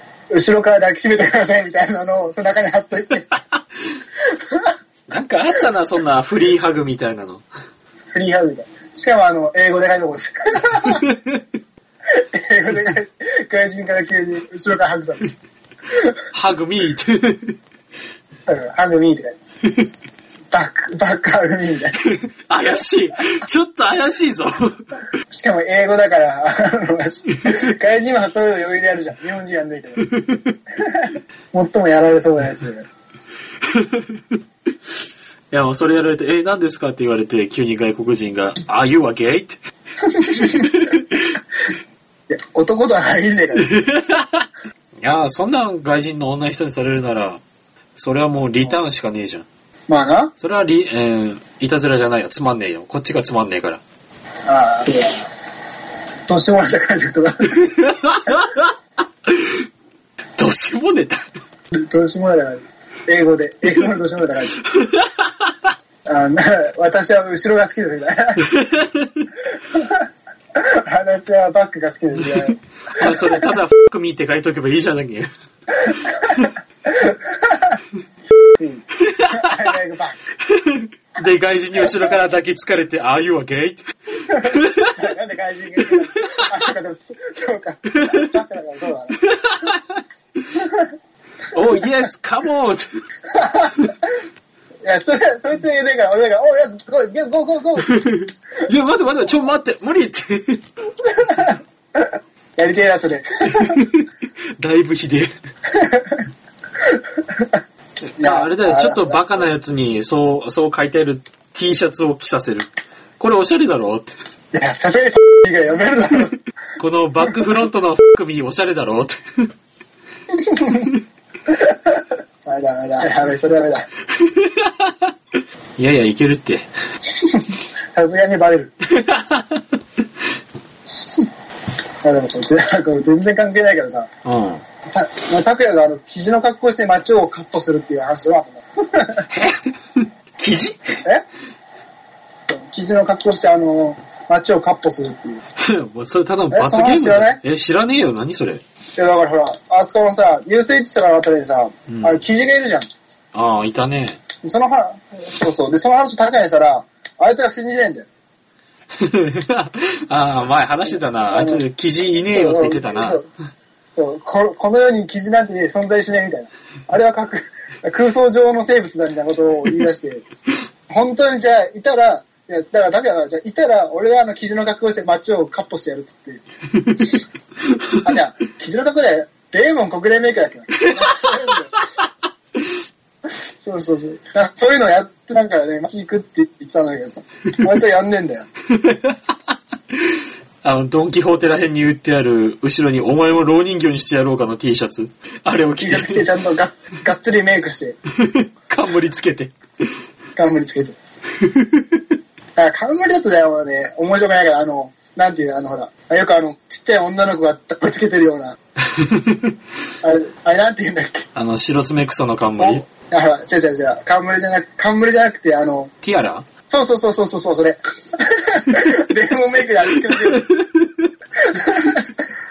後ろから抱きしめてくださいみたいなのを背中に貼っとい て、なんかあったな、そんなフリーハグみたいなの。フリーハグみたいな。しかもあの、英語で書いておこう です。英語で書いて、外人から急に後ろからハグされて。ハグミーって。うん、ハグミーとか言うバック、バックハグミーみたいな。怪しい。ちょっと怪しいぞ。しかも英語だから、あの外人はそういうの余裕でやるじゃん。日本人やんないけど。最もやられそうなやつ。いや、もうそれやられて、え、何ですかって言われて、急に外国人が、Are you a gay? って。いや男とは入んねえから。いやー、そんなん外人の女の人にされるなら、それはもうリターンしかねえじゃん。まあな。それはリ、えー、いたずらじゃないよ。つまんねえよ。こっちがつまんねえから。 ああ、そうだ。年もらった感じとか。どうしようもねえだ。年もらった感じ。英語で。英語の年もらった感じ。あな私は後ろが好きですみたいな。 私はバックが好きですみたいな。あ、それただ、フックミーって書いとけばいいじゃなきゃ。 I like back. で、外人に後ろから抱きつかれて、Are you a gay? ってなんで外人が言うのあ、そうか、でも、そうか。バックだからそうだな。 Oh, yes, come on! いや、それ、そいつが言うてるから、俺が、おい、や、ゴー、いやゴー、ゴー、ゴー。いや、待って待って、ちょ、待って、無理って。やりてえな、それ。 だいぶひでえ。いや、あれだよ、ちょっとバカなやつに、そう、そう書いてある T シャツを着させる。これおしゃれだろって。いや、さすがに、いいからやめるだろ。このバックフロントのフックミーおしゃれだろって。ダメだ、ダメだ。やべ、それダメだ。いやいや、いけるって。さすがにバレる。まあでもそう、これ全然関係ないけどさ、うん。た、まあ、拓也があの、肘の格好して街をカットするっていう話は、生地え肘の格好して、あの、街をカッポするっていう。いもうそれただの罰ゲームじえそんなの知らなゃいん。え、知らねえよ、何それ。や、だからほら、あそこのさ、遊水地とかのあたりにさ、うんあの、キジがいるじゃん。ああ、いたね。 その話、そうそう。で、その話を拓也にしたら、あいつが信じねえんだよ。ああ、前話してたな。あいつ、生地いねえよって言ってたなそ。うそうこ。この世にキジなんてね存在しないみたいな。あれは架空空想上の生物だみたいなことを言い 出して、本当にじゃあ、いたら、いや、だから、だから、じゃあ、いたら、俺があの、キジの格好をして街をカッポしてやるっつって。あ、じゃあ、キジの格好で、デーモン国連メーカーだっけな。 そうそうそう。なそういうのやって、なんかね、街行くって言ってたんだけどさ、あいつはやんねえんだよ。 あの、ドンキホーテら辺に売ってある、後ろにお前も老人形にしてやろうかの T シャツ。あれを着じゃなくて、て、ちゃんとががっつりメイクして。 冠つけて。冠つけて。あ、冠だとだよ、ね、面白くないから、あの、なんていうの、あの、ほら、よくあの、ちっちゃい女の子がたっこつけてるような、あれ、あれなんていうんだっけ。あの、白爪クソの冠あ。、ほら、違う違う違う、冠じゃなく、冠じゃなくて、あの、ティアラそうそうそうそうそうそう、それ。レモンメイクであれつけてる。